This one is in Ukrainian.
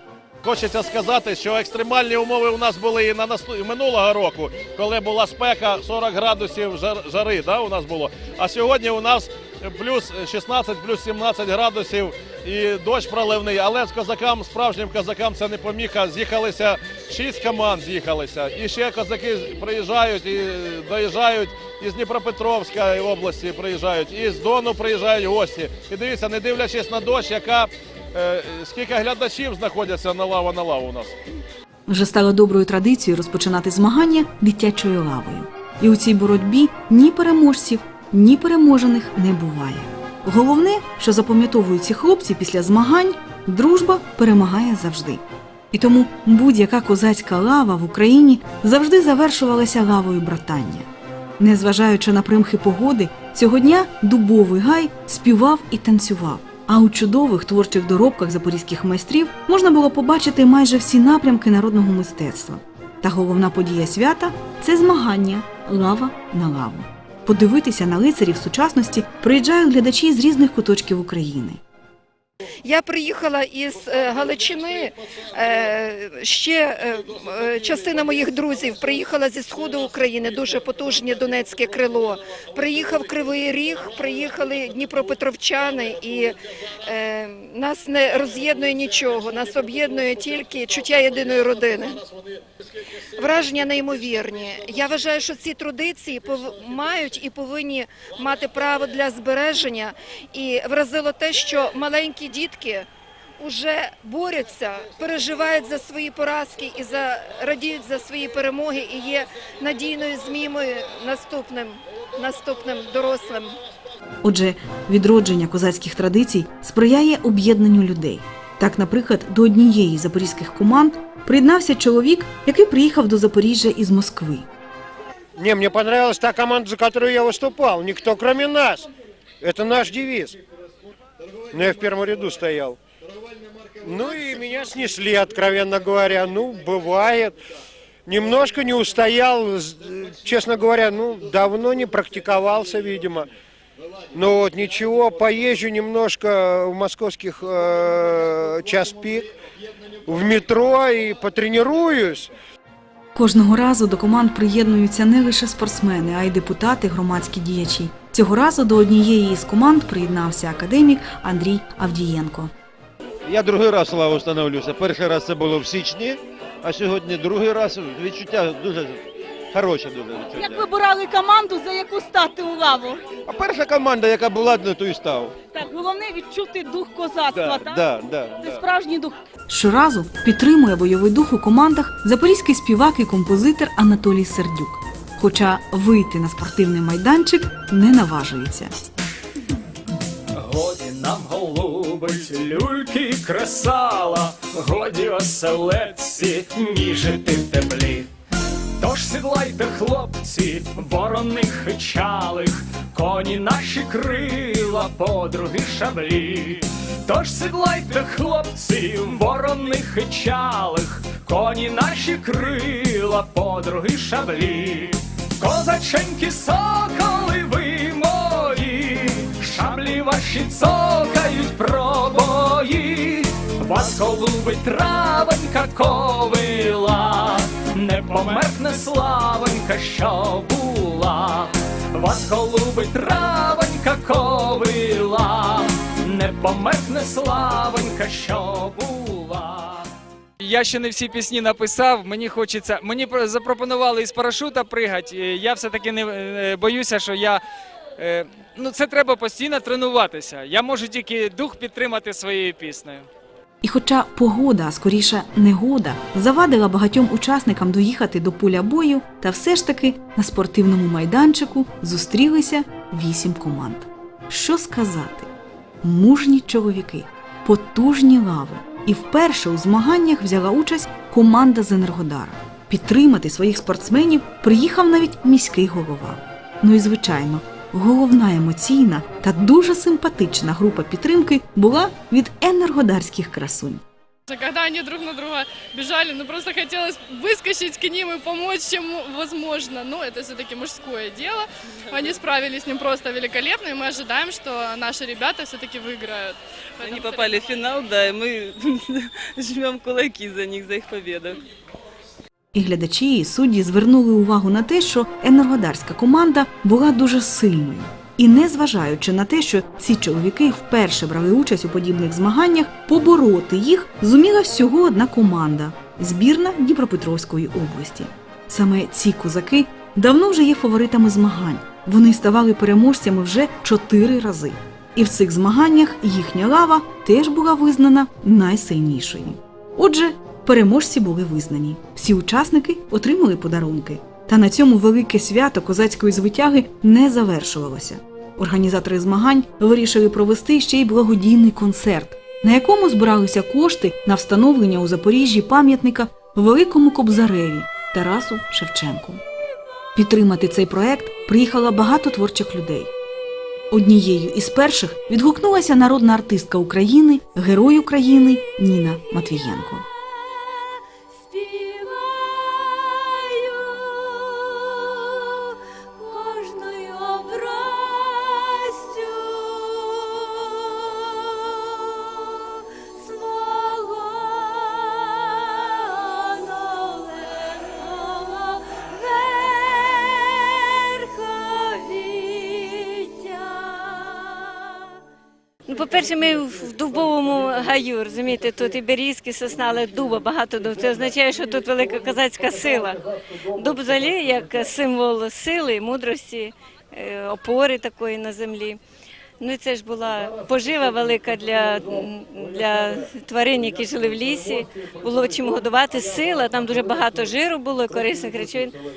Хочеться сказати, що екстремальні умови у нас були і на наступ... і минулого року, коли була спека 40 градусів жар... жари, да, у нас було. А сьогодні у нас плюс 16, плюс 17 градусів і дощ проливний. Але з козакам, справжнім козакам це не поміха. З'їхалися шість команд з'їхалися. І ще козаки приїжджають і доїжджають із Дніпропетровської області приїжджають, і з Дону приїжджають гості. І дивіться, не дивлячись на дощ, яка е, скільки глядачів знаходяться на лава на лаву у нас. Вже стало доброю традицією розпочинати змагання дитячою лавою. І у цій боротьбі ні переможців, ні переможених не буває. Головне, що запам'ятовують ці хлопці після змагань, дружба перемагає завжди. І тому будь-яка козацька лава в Україні завжди завершувалася лавою братання. Незважаючи на примхи погоди, цього дня дубовий гай співав і танцював. А у чудових творчих доробках запорізьких майстрів можна було побачити майже всі напрямки народного мистецтва. Та головна подія свята це змагання лава на лаву. Подивитися на лицарів сучасності приїжджають глядачі з різних куточків України. Я приїхала із е, Галичини. е, Ще е, частина моїх друзів приїхала зі сходу України, дуже потужне Донецьке крило. Приїхав Кривий Ріг, приїхали Дніпропетровчани, і нас не роз'єднує нічого. Нас об'єднує тільки чуття єдиної родини. Враження неймовірні. Я вважаю, що ці традиції мають і повинні мати право для збереження. І вразило те, що маленькі дітки вже борються, переживають за свої поразки і за радіють за свої перемоги і є надійною змімою наступним наступним дорослим. Отже, відродження козацьких традицій сприяє об'єднанню людей. Так, наприклад, до однієї з запорізьких команд приєднався чоловік, який приїхав до Запоріжжя із Москви. Не, мне понравилась та команда, за которую я выступал. Никто, кроме нас. Это наш девиз. Но я в первом ряду стоял. Ну и меня снесли, откровенно говоря. Ну, бывает. Немножко не устоял, честно говоря, ну, давно не практиковался, видимо. Но вот ничего, поезжу немножко в московских э, час пик, в метро и потренируюсь. Кожного разу до команд приєднуються не лише спортсмени, а й депутати, громадські діячі. Цього разу до однієї із команд приєднався академік Андрій Авдієнко. Я другий раз лаву встановлюся. Перший раз це було в січні, а сьогодні другий раз відчуття дуже хороше. Дуже Як відчуття. вибирали команду, за яку стати у лаву? А перша команда, яка була, ту і став. Так, головне відчути дух козацтва, Да, так? да, да, Це да. справжній дух. Щоразу підтримує бойовий дух у командах запорізький співак і композитор Анатолій Сердюк. Хоча вийти на спортивний майданчик не наважується. Годі нам голубить люльки кресала, годі оселедці ніжити в теплі. Тож сідлайте, хлопці, вороних і чалих, коні наші крила, подруги шаблі. Тож сідлайте, хлопці, вороних і чалих, коні наші крила, подруги шаблі. Козаченькі соколи ви мої, шаблі ваші цокають пробої, вас голубить травонька ковила, не померкне славонька, що була, вас голубить травонька ковила, не померкне славонька, що була. Я ще не всі пісні написав. Мені хочеться. Мені про- запропонували із парашута пригати. Я все-таки не е, боюся, що я. е, Ну, це треба постійно тренуватися. Я можу тільки дух підтримати своєю піснею. І хоча погода, а скоріше негода, завадила багатьом учасникам доїхати до поля бою, та все ж таки на спортивному майданчику зустрілися вісім команд. Що сказати? Мужні чоловіки, потужні лави. І вперше у змаганнях взяла участь команда з Енергодара. Підтримати своїх спортсменів приїхав навіть міський голова. Ну і звичайно, головна емоційна та дуже симпатична група підтримки була від енергодарських красунь. Когда они друг на друга бежали, ну просто хотелось выскочить к ним и помочь, чем возможно. Ну, Но это все-таки мужское дело. Они справились с ним просто великолепно, и мы ожидаем, что наши ребята все-таки выиграют. Они попали в финал, да, и мы жмем кулаки за них, за их победу. І глядачі і судді звернули увагу на те, що енергодарська команда була дуже сильною. І незважаючи на те, що ці чоловіки вперше брали участь у подібних змаганнях, побороти їх зуміла всього одна команда збірна Дніпропетровської області. Саме ці козаки давно вже є фаворитами змагань. Вони ставали переможцями вже чотири рази. І в цих змаганнях їхня лава теж була визнана найсильнішою. Отже, переможці були визнані. Всі учасники отримали подарунки. Та на цьому велике свято козацької звитяги не завершувалося. Організатори змагань вирішили провести ще й благодійний концерт, на якому збиралися кошти на встановлення у Запоріжжі пам'ятника великому кобзареві Тарасу Шевченку. Підтримати цей проект приїхало багато творчих людей. Однією із перших відгукнулася народна артистка України, герой України Ніна Матвієнко. По-перше, ми в дубовому гаю, розумієте, тут і берізки, сосна, але дуба, багато дуб. Це означає, що тут велика козацька сила. Дуб взагалі як символ сили, мудрості, е, опори такої на землі. Ну це ж була пожива велика для, для тварин, які жили в лісі. Було чим годувати сила, там дуже багато жиру було, корисних речовин.